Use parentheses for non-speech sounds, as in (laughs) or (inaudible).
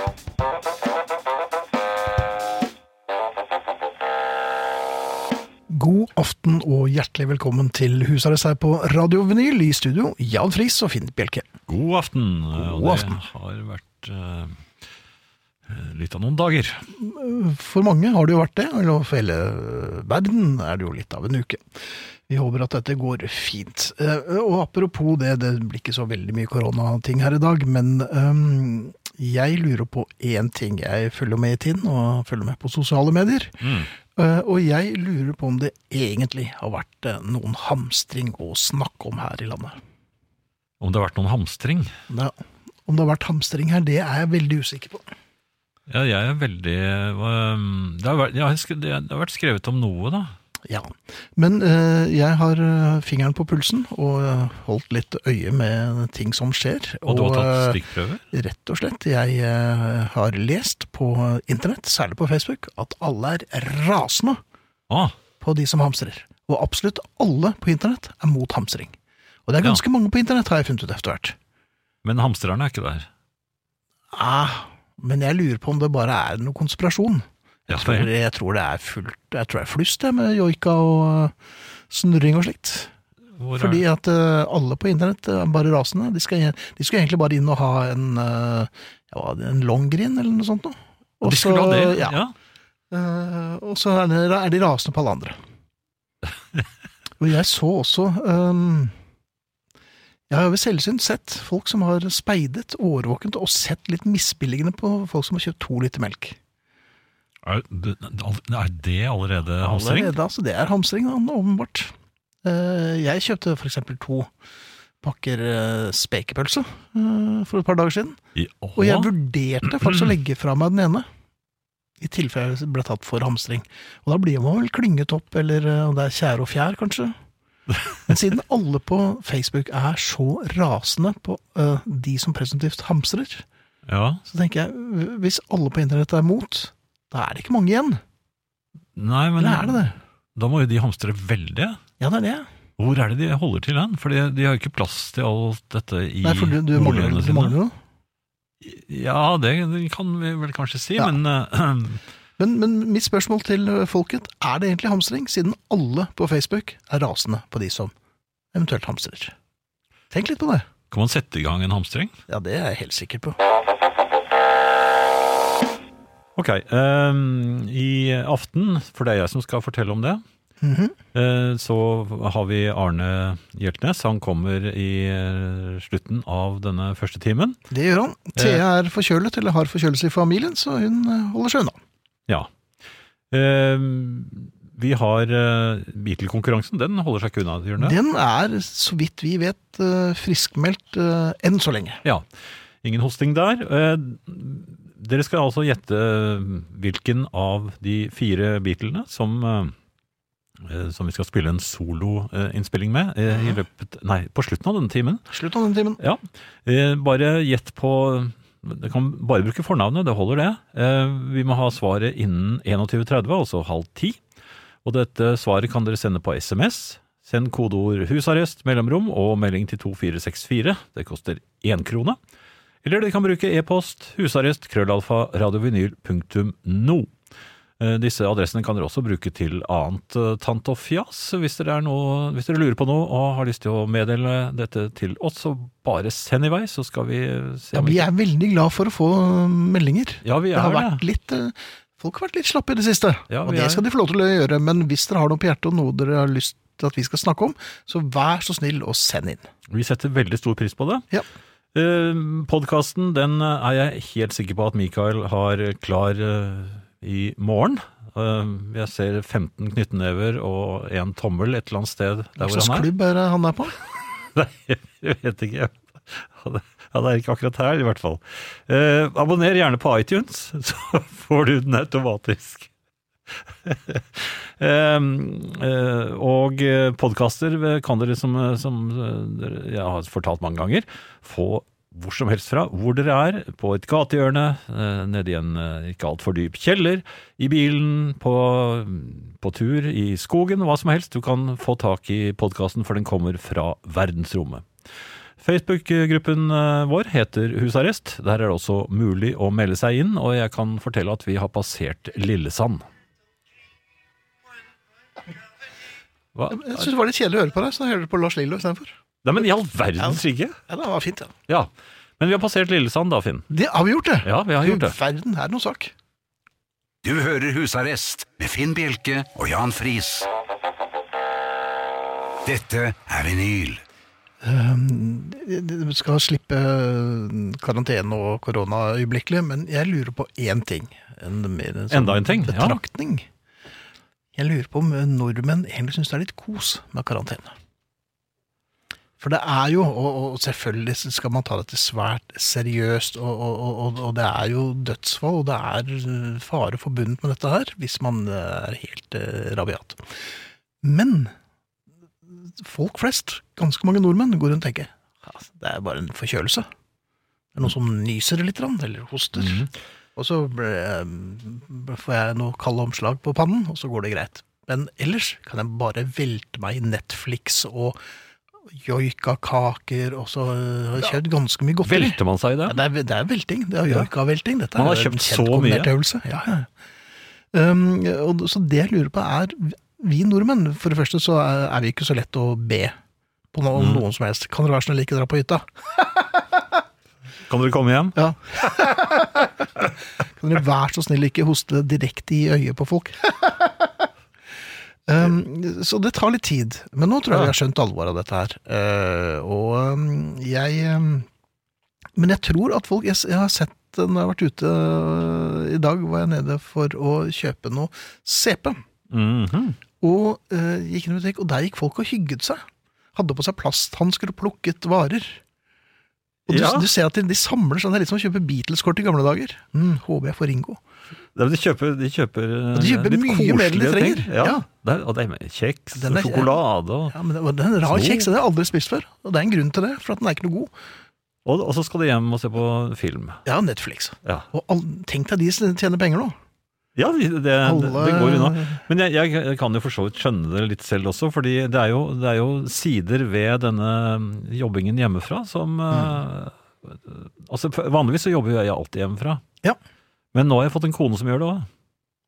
God aften og hjertelig velkommen til Husarrest her på Radio Vinyl i studio. Jan Friis og Finn Bjelke. God aften. God aften. Det har vært eh, litt av noen dager. For mange har det jo vært det, eller for hele verden er det jo litt av en uke. Vi håper at dette går fint. Eh, Og apropos det, det blir ikke så veldig mye koronating her i dag, men um, jeg lurer på én ting. Jeg følger med i tiden og følger med på sosiale medier. Mm. Uh, Og jeg lurer på om det egentlig har vært uh, noen hamstring å snakke om her i landet. Om det har vært noen hamstring? Ja, om det har vært hamstring her, det er jeg veldig usikker på. Ja, jeg er veldig eh, det, har vært, ja, det har vært skrevet om noe, da. Ja, men eh, jeg har eh, fingeren på pulsen og eh, holdt litt øye med ting som skjer. Og, du har tatt eh, stikkprøver? rett og slett, jeg eh, har lest på internett, særlig på Facebook, at alle er rasende Ah, på de som hamstrer. Og absolutt alle på internett er mot hamstring. Og det er Ja. ganske mange på internett, har jeg funnet ut etter hvert. men hamstrerne er ikke der. Ah, men jeg lurer på om det bare er noe konspirasjon. Jeg tror, jeg tror det er fullt Jeg tror det er flust det med joika og uh, snurring og slikt. Fordi at uh, alle på internett er bare rasende. De skal, de skal egentlig bare inn og ha en, ja, en longgrin eller noe sånt noe. Og de skulle ha det? ja. Ja. Uh, og så er, de, er de rasende på alle andre. (laughs) og jeg så også um, Jeg har ved selvsyn sett folk som har speidet årvåkent og sett litt misbilligende på folk som har kjøpt to liter melk. Er, det, er det allerede hamstring? Allerede, altså, det er hamstring, åpenbart. Eh, Jeg kjøpte eksempel to pakker eh, spekepølse eh, for et par dager siden. I, Og jeg vurderte faktisk å (clears throat) legge fra meg den ene. I tilfelle jeg ble tatt for hamstring. Og da blir man vel klynget opp, eller om det er tjære og fjær, kanskje. Men siden alle på Facebook er så rasende på uh, de som presumptivt hamstrer, ja. så tenker jeg hvis alle på internett er mot, da er det ikke mange igjen. Nei, men Eller er det det? da må jo de hamstre veldig. Ja, det er det. Hvor er det de holder til hen? For de, har jo ikke plass til alt dette i Nei, for du, du mangler, jo noe. Ja, det kan vi vel kanskje si, Ja. men eh, (clears throat) Men, men mitt spørsmål til folket, er det egentlig hamstring, siden alle på Facebook er rasende på de som eventuelt hamstrer? Tenk litt på det. kan man sette i gang en hamstring? Ja, det er jeg helt sikker på. Ok, Um, i aften, for det er jeg som skal fortelle om det, mm -hmm. uh, så har vi Arne Hjeltnes. Han kommer i eh, slutten av denne første timen. Det gjør han. Thea er forkjølet, eller har forkjølelse i familien, så hun holder seg unna. Ja. Ehm, vi har uh, Beatle-konkurransen, den holder seg ikke unna, gjør den er, så vidt vi vet, friskmeldt ø, enn så lenge. Ja. Ingen hosting der. Eh, dere skal altså gjette hvilken av de fire Beatlene som, eh, som vi skal spille en soloinnspilling med eh, i løpet, nei, på slutten av denne timen. Slutt av denne timen. Ja, eh, bare gjett på Det kan bare bruke fornavnet, det holder det. Eh, vi må ha svaret innen 21.30, altså halv ti. Og dette svaret kan dere sende på SMS. Send kodeord 'husarrest', mellomrom og melding til 2464. Det koster én krone. Eller dere kan bruke e-post husarrest krøllalfa radiovinyl.no. Eh, Disse adressene kan dere også bruke til annet eh, tant og fjas. Hvis dere, er noe, hvis dere lurer på noe og har lyst til å meddele dette til oss, så bare send i vei, så skal vi se Ja, vi er veldig glad for å få meldinger. Ja, vi Det har er vært det. litt Folk har vært litt slappe i det siste, Ja, og det er- skal de få lov til å gjøre. Men hvis dere har noe på hjertet og noe dere har lyst til at vi skal snakke om, så vær så snill og send inn. Vi setter veldig stor pris på det. Ja. Eh, Podkasten den er jeg helt sikker på at Mikael har klar eh, i morgen. Eh, jeg ser 15 knyttnever og en tommel et eller annet sted der hvor han er. klubb er det han er på? (laughs) Nei, jeg vet ikke. Han er- er ikke akkurat her, i hvert fall. Eh, abonner gjerne på iTunes, (laughs) så får du den automatisk. (laughs) Eh, eh, og podkaster kan dere, som, som dere, jeg har fortalt mange ganger, få hvor som helst fra, hvor dere er, på et gatehjørne, eh, nede i en eh, ikke altfor dyp kjeller, i bilen, på, på tur, i skogen, hva som helst. Du kan få tak i podkasten, for den kommer fra verdensrommet. Facebook-gruppen eh, vår heter Husarrest. Der er det også mulig å melde seg inn, og jeg kan fortelle at vi har passert Lillesand. Hva? Jeg syns det var litt kjedelig å høre på deg, så da hører du på Lars Lillo istedenfor. Nei, men i all verdens rike! Ja, det var fint, ja. Ja. Men vi har passert Lillesand da, Finn. Det har vi gjort, det. Ja, vi har gjort det. Du verden, er det noen sak? Du hører Husarrest med Finn Bjelke og Jan Friis. Dette er vinyl. Du skal slippe karantene og korona øyeblikkelig, men jeg lurer på én ting. En, mer en sånn Enda en ting, ja. Betraktning. Jeg lurer på om nordmenn egentlig syns det er litt kos med karantene. For det er jo, og, og selvfølgelig skal man ta dette svært seriøst, og, og, og, det er jo dødsfall, og det er eh, fare forbundet med dette her, hvis man eh, er helt eh, rabiat. Men folk flest, ganske mange nordmenn, går rundt og tenker at det er bare en forkjølelse. Det er noen som nyser litt, eller hoster. Mhm. Og så ble- får jeg noe kalde omslag på pannen, og så går det greit. Men ellers kan jeg bare velte meg i Netflix og joikakaker, og så øh, har jeg kjøpt ganske mye godteri. Velter man seg i det? Ja, det, er, det er velting. Det er joikavelting. Dette Man har kjøpt så mye. øvelse. Ja, ja. Um, og, så det jeg lurer på er, vi nordmenn, for det første så er, er vi ikke så lett å be på noe, Mm. noen som helst. Kan dere være snill ikke dra på hytta? (laughs) Kan dere komme hjem? Ja. (laughs) kan dere være så snill ikke hoste direkte i øyet på folk? (laughs) um, så det tar litt tid. Men nå tror jeg vi har skjønt alvoret av dette her. Uh, og um, jeg um, Men jeg tror at folk Jeg, jeg har sett når jeg har vært ute uh, I dag var jeg nede for å kjøpe noe CP. Mhm. Og uh, gikk inn i butikk, og der gikk folk og hygget seg. Hadde på seg plasthansker og plukket varer. Og du, Ja. du ser at de, de samler sånn, det er litt som å kjøpe Beatles-kort i gamle dager. Mm, håper jeg får Ringo. Ja, De kjøper, de kjøper, eh, de kjøper litt mye mer enn de trenger. ting. Ja. Ja. Og det er med kjeks er, og sjokolade. Og, Ja, men det, det er en rar Så- kjeks, det har jeg aldri spist før. Og det er en grunn til det, for den er ikke noe god. og, og så skal de hjem og se på film. Ja, Netflix. Ja, Og all, tenk deg de tjener penger nå. Ja det, det, det, går unna. Men jeg, jeg kan jo for så vidt skjønne det litt selv også, fordi det er jo, det er jo sider ved denne jobbingen hjemmefra som eh, Altså, Vanligvis så jobber jo jeg alltid hjemmefra. Ja. Men nå har jeg fått en kone som gjør det òg.